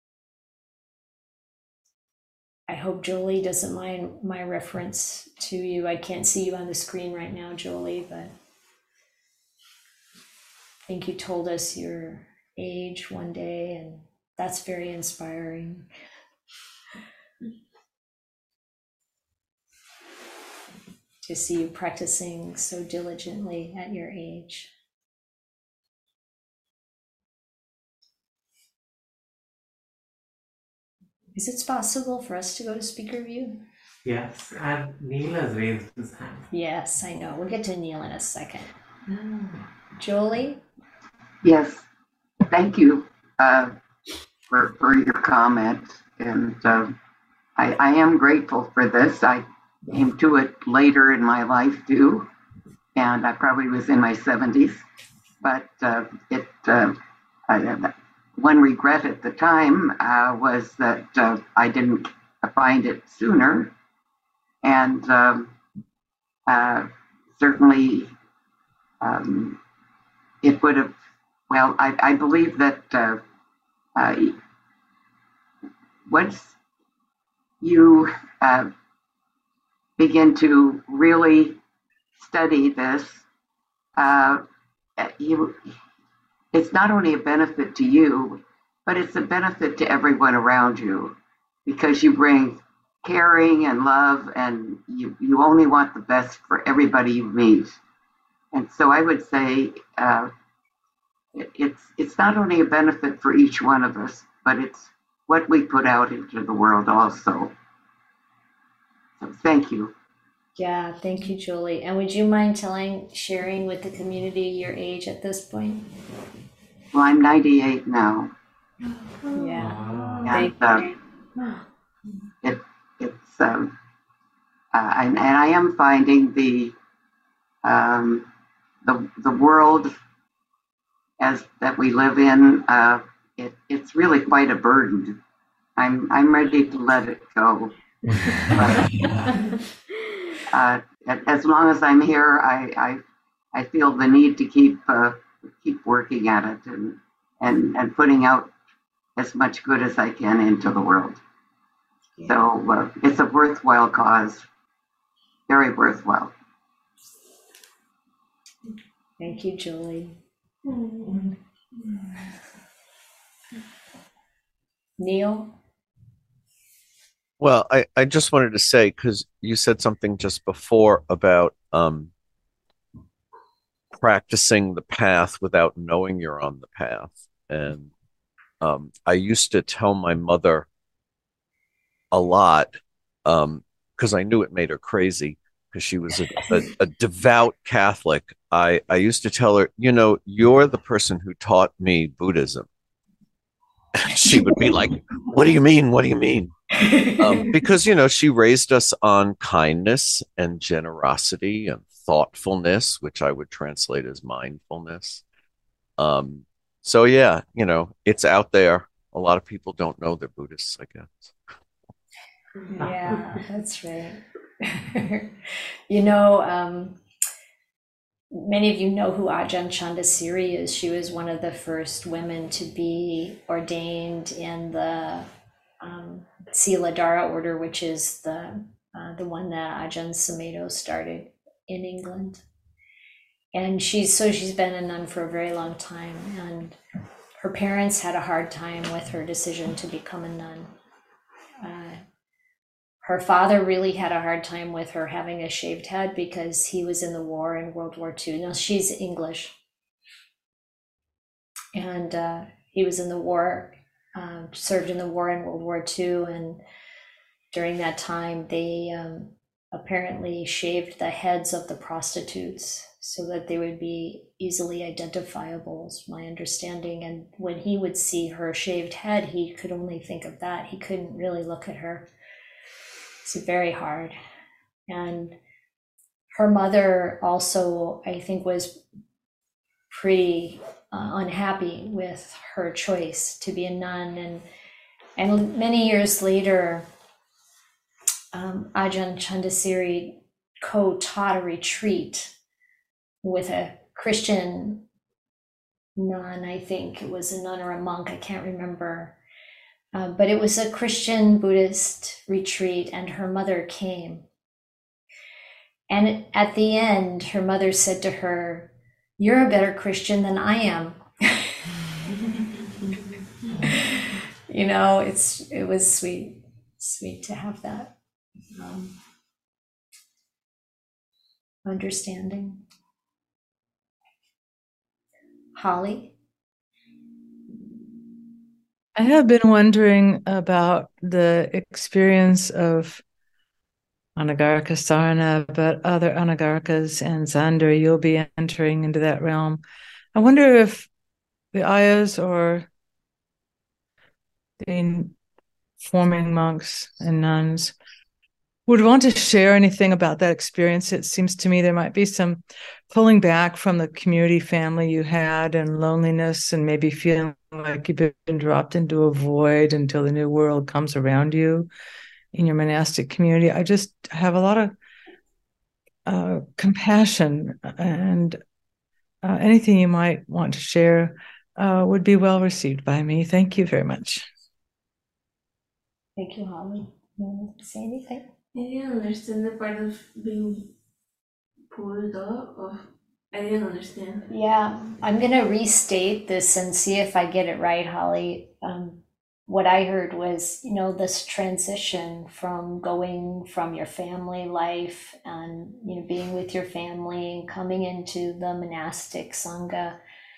I hope Jolie doesn't mind my reference to you. I can't see you on the screen right now, Jolie, but think you told us your age one day, and that's very inspiring. To see you practicing so diligently at your age. Is it possible for us to go to speaker view? Yes, and Neil has raised his hand. Yes, I know. We'll get to Neil in a second. Mm. Jolie? Yes, thank you uh, for, for your comment. And uh, I, I am grateful for this. I came to it later in my life too, and I probably was in my 70s. But uh, it, uh, I, one regret at the time uh, was that uh, I didn't find it sooner. And um, uh, certainly um, it would have, well, I, I believe that uh, uh, once you uh, begin to really study this, you it's not only a benefit to you, but it's a benefit to everyone around you because you bring caring and love and you, you only want the best for everybody you meet. And so I would say uh, it's it's not only a benefit for each one of us, but it's what we put out into the world also. So thank you. Yeah, thank you, Julie. And would you mind telling, sharing with the community your age at this point? Well, I'm 98 now. Yeah. And uh, it, it's, um, uh, and, and I am finding the, um, the, the world as that we live in, uh, it, it's really quite a burden. I'm, I'm ready to let it go. But, uh, as long as I'm here, I, I, I feel the need to keep uh, keep working at it and, and and putting out as much good as I can into the world. So uh, it's a worthwhile cause. very worthwhile. Thank you, Julie. Neil? Well, I, I just wanted to say, because you said something just before about um, practicing the path without knowing you're on the path. And um, I used to tell my mother a lot because I knew it made her crazy because she was a, a, a devout Catholic. I, I used to tell her, you know, you're the person who taught me Buddhism. she would be like, What do you mean? What do you mean? Um, because, you know, she raised us on kindness and generosity and thoughtfulness, which I would translate as mindfulness. Um, so, yeah, you know, it's out there. A lot of people don't know they're Buddhists, I guess. Yeah, that's right. you know, um, many of you know who Ajahn Candasiri is. She was one of the first women to be ordained in the um, Siladhara order, which is the uh, the one that Ajahn Sumedho started in England. And she's so she's been a nun for a very long time, and her parents had a hard time with her decision to become a nun. Her father really had a hard time with her having a shaved head because he was in the war in World War II. Now she's English, and uh, he was in the war, uh, served in the war in World War II, and during that time they um, apparently shaved the heads of the prostitutes so that they would be easily identifiable, is my understanding. And when he would see her shaved head, he could only think of that. He couldn't really look at her. It's very hard. And her mother also, I think, was pretty uh, unhappy with her choice to be a nun. And, and many years later, um, Ajahn Candasiri co taught a retreat with a Christian nun, I think it was a nun or a monk, I can't remember. Uh, but it was a Christian Buddhist retreat, and her mother came. And at the end, her mother said to her, You're a better Christian than I am. you know, it's it was sweet, sweet to have that um, understanding. Holly? I have been wondering about the experience of Anagarika Sarana, but other Anagarikas and Xander, you'll be entering into that realm. I wonder if the Ayyas or the forming monks and nuns would want to share anything about that experience. It seems to me there might be some pulling back from the community family you had and loneliness and maybe feeling like you've been dropped into a void until the new world comes around you in your monastic community. I just have a lot of uh, compassion and uh, anything you might want to share uh, would be well received by me. Thank you very much. Thank you, Holly. You want to say anything? I didn't understand the part of being pulled up. Of, I didn't understand. Yeah, I'm going to restate this and see if I get it right, Holly. Um, what I heard was, you know, this transition from going from your family life and, you know, being with your family and coming into the monastic Sangha